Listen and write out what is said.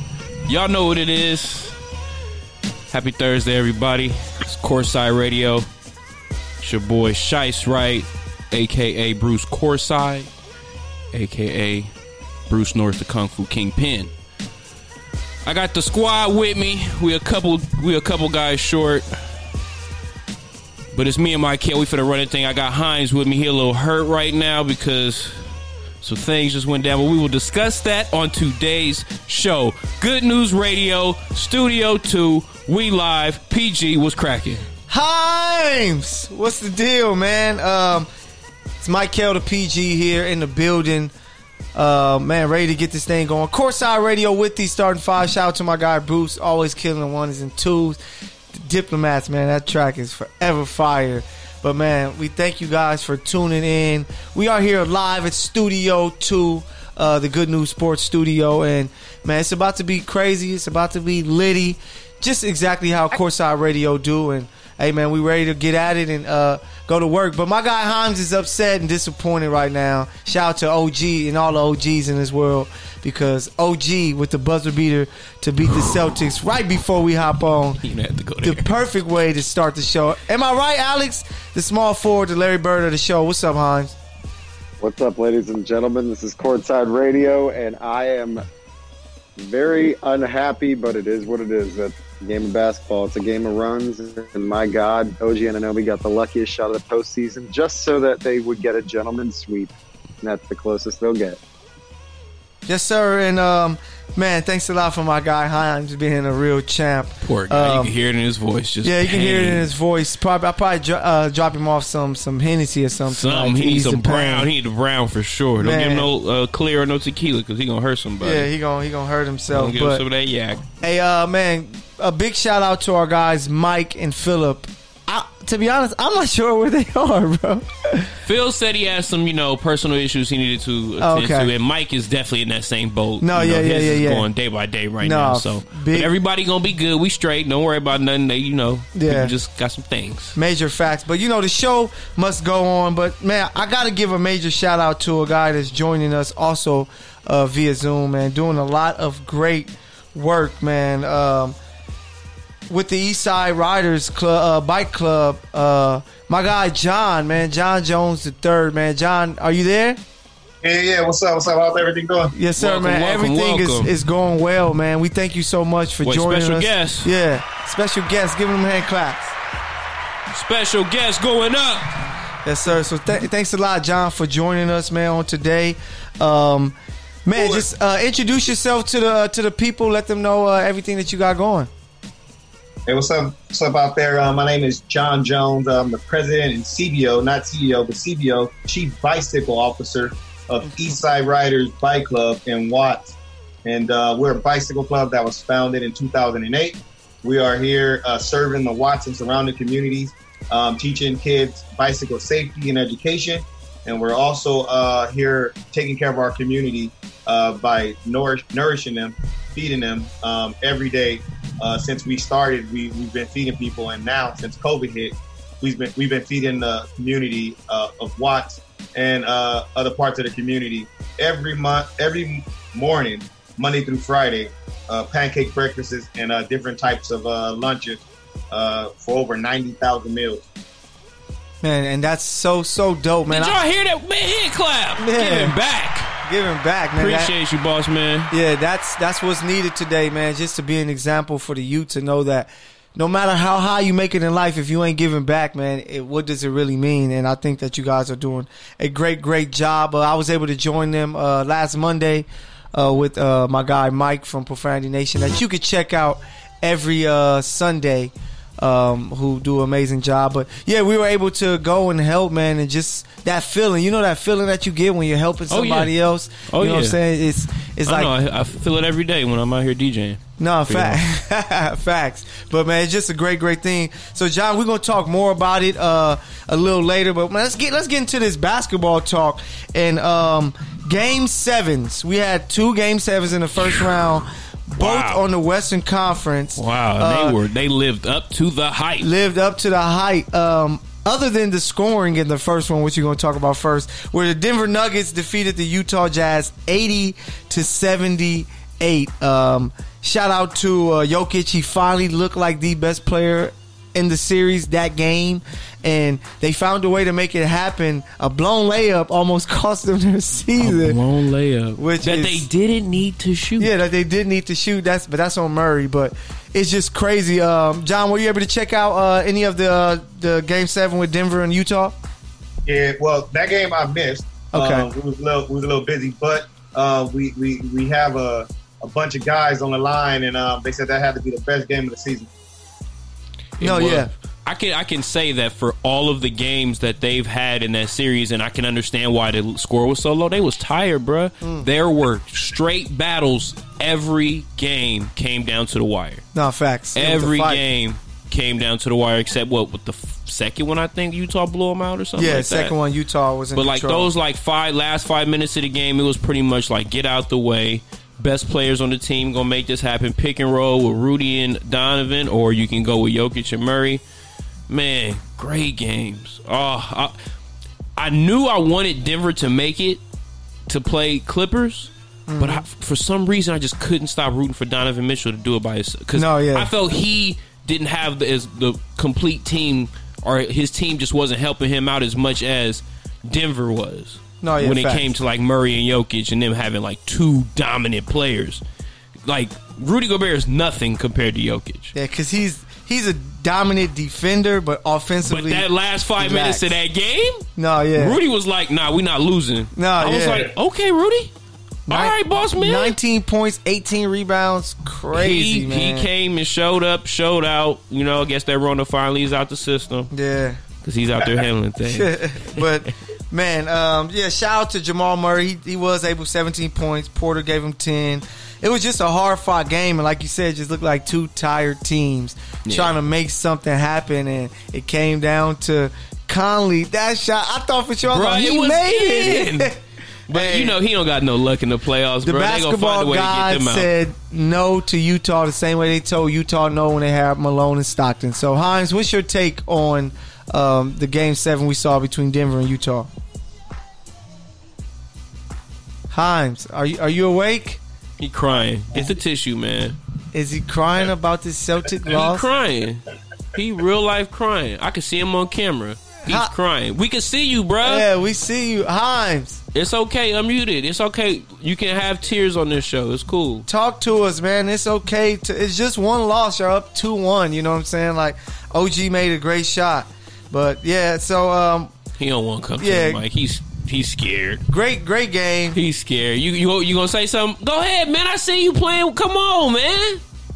Y'all know what it is. Happy Thursday, everybody. It's Courtside Radio. It's your boy Shice Wright, aka Bruce Courtside, aka Bruce North, the Kung Fu Kingpin. I got the squad with me. We a couple, we a couple guys short, but it's me and my kid. We run the running thing. I got Hines with me. He a little hurt right now because so things just went down, but we will discuss that on today's show. Good News Radio, Studio 2, we live. PG was cracking. Himes! What's the deal, man? Um, it's Mike the PG here in the building. Uh, man, ready to get this thing going. Courtside Radio with these starting five. Shout out to my guy Bruce, always killing the ones and twos. The Diplomats, man, that track is forever fire. But man, we thank you guys for tuning in. We are here live at Studio 2, uh, the Good News Sports Studio. And man, it's about to be crazy. It's about to be litty. Just exactly how Courtside Radio do. And hey man, we ready to get at it and uh, go to work. But my guy Himes is upset and disappointed right now. Shout out to OG and all the OGs in this world because OG with the buzzer beater to beat the Celtics right before we hop on. You have to go there. The perfect way to start the show. Am I right, Alex? The small forward, the Larry Bird of the show. What's up, Hines? What's up, ladies and gentlemen? This is Courtside Radio, and I am very unhappy, but it is what it is. It's a game of basketball. It's a game of runs, and my God, OG and Anunoby got the luckiest shot of the postseason just so that they would get a gentleman's sweep, and that's the closest they'll get. Yes, sir. And um, man, thanks a lot for my guy Hines being a real champ. Poor guy. you Um, can hear it in his voice. Just Yeah, you can hear it in his voice. Probably, I probably dro- uh, drop him off some some Hennessy or something. Something. like, He needs some the pain. brown. He need the brown for sure. Don't give him no uh, clear or no tequila because he gonna hurt somebody. Yeah, he gonna he gonna hurt himself. give him But some of that yak. hey, uh, man, a big shout out to our guys Mike and Philip. To be honest, I'm not sure where they are, bro. Phil said he has some, you know, personal issues he needed to attend Okay. to, and Mike is definitely in that same boat. No, You know, yeah, yeah, yeah, yeah. Going day by day right No, now. So, big- everybody gonna be good. We straight. Don't worry about nothing. They, you know, Yeah. just got some things. Major facts, but you know the show must go on. But man, I got to give a major shout out to a guy that's joining us also uh, via Zoom, man, doing a lot of great work, man. Um, with the East Side Riders Club, uh, Bike Club, uh, my guy John, man, John Jones the third, man. John, are you there? Yeah, yeah. What's up? What's up? How's everything going? Yes, sir, Welcome, man. welcome, Everything welcome. is is going well, man. We thank you so much for Wait, joining special us. guest. Yeah, special guest. Give them hand claps. Special guest going up. Yes, sir. So th- thanks a lot, John, for joining us, man, on today. Um, man, Cool. just uh, introduce yourself to the to the people. Let them know uh, everything that you got going. Hey, what's up? What's up out there? Uh, my name is John Jones. I'm the president and CBO, not CEO, but CBO, Chief Bicycle Officer of Eastside Riders Bike Club in Watts. And uh, we're a bicycle club that was founded in 2008. We are here uh, serving the Watts and surrounding communities, um, teaching kids bicycle safety and education. And we're also uh, here taking care of our community uh, by nourish, nourishing them, feeding them um, every day uh, since we started, we, we've been feeding people, and now since COVID hit, we've been we've been feeding the community uh, of Watts and uh, other parts of the community every month, every morning, Monday through Friday, uh, pancake breakfasts and uh, different types of uh, lunches uh, for over ninety thousand meals. Man, and that's so so dope, man. Did I- y'all hear that? Man, hand clap. Yeah. Giving back. Giving back, man. That- Appreciate you, boss man. Yeah, that's that's what's needed today, man. Just to be an example for the youth to know that no matter how high you make it in life, if you ain't giving back, man, it, what does it really mean? And I think that you guys are doing a great, great job. Uh, I was able to join them uh, last Monday uh, with uh, my guy Mike from Profanity Nation that you could check out every uh, Sunday. Um, who do an amazing job, but yeah, we were able to go and help, man, and just that feeling, you know, that feeling that you get when you're helping Oh, yeah. somebody else. Oh, you know what yeah. I'm saying? It's it's I like know. I, I feel it every day when I'm out here DJing. no, fact, facts. But man, it's just a great, great thing. So, John, we're gonna talk more about it uh, a little later. But man, let's get let's get into this basketball talk. And um, game sevens, we had two game sevens in the first round, both Wow. on the Western Conference. Wow, Uh, they were they lived up to the hype. lived up to the height. Um, other than the scoring in the first one, which you're going to talk about first, where the Denver Nuggets defeated the Utah Jazz 80 to 78. Um, shout out to uh, Jokic. He finally looked like the best player in the series that game, and they found a way to make it happen. A blown layup almost cost them their season. Blown layup, Which that is- they didn't need to shoot. Yeah, that they did need to shoot. That's but that's on Murray. But it's just crazy. Um, John, were you able to check out uh, any of the uh, the game seven with Denver and Utah? Yeah, well, that game I missed. Okay. Uh, we was a little, we was a little busy, but uh, we, we we have a, a bunch of guys on the line, and um, they said that had to be the best game of the season. No, was. yeah. I can I can say that for all of the games that they've had in that series, and I can understand why the score was so low. They was tired, bruh. Mm. There were straight battles. Every game came down to the wire. No facts. It was a Every game came down to the wire, except what with the f- second one. I think Utah blew them out or something. Yeah, like second that. one Utah was in. But like those like five last five minutes of the game, it was pretty much like get out the way. Best players on the team gonna make this happen. Pick and roll with Rudy and Donovan, or you can go with Jokic and Murray. Man, great games. Oh, I, I knew I wanted Denver to make it to play Clippers, but I, for some reason I just couldn't stop rooting for Donovan Mitchell to do it by himself. Because No, yeah. I felt he didn't have the, as the complete team, or his team just wasn't helping him out as much as Denver was. No, yeah, when it facts. came to like Murray and Jokic and them having like two dominant players, like Rudy Gobert is nothing compared to Jokic. yeah, because he's he's a dominant defender, but But offensively, that last five minutes of that game, no, yeah, Rudy was like, "Nah, we're not losing." No, I was yeah. like, "Okay, Rudy, all right, boss man." 19 points, 18 rebounds, crazy he, man. he came and showed up, showed out. You know, I guess that Rona finally is out the system Yeah. because he's out there handling things. but man, um, yeah, shout out to Jamal Murray. He, he was able 17 points. Porter gave him 10. It was just a hard fought game, and like you said, it just looked like two tired teams Yeah. trying to make something happen, and it came down to Conley. That shot, I thought for sure, like, he made in. it. But you know, he don't got no luck in the playoffs, The bro. They gonna find a basketball way to get them out. said no to Utah the same way they told Utah no when they had Malone and Stockton. So, Hines, what's your take on um, the game seven we saw between Denver and Utah? Hines, are you are you awake? He crying. It's a tissue, man. Is he crying about this Celtic loss? He crying. He real life crying. I can see him on camera. He's Ha- crying. We can see you, bro. Yeah, we see you, Hines. It's okay. Unmuted. It's okay. You can have tears on this show. It's cool. Talk to us, man. It's okay. To, it's just one loss. You're up two one. You know what I'm saying? Like OG made a great shot, but yeah. So um, He don't want to come Yeah. to the mic. He's he's scared. great, great game. He's scared. You you you gonna say something? Go ahead, man. I see you playing. Come on, man.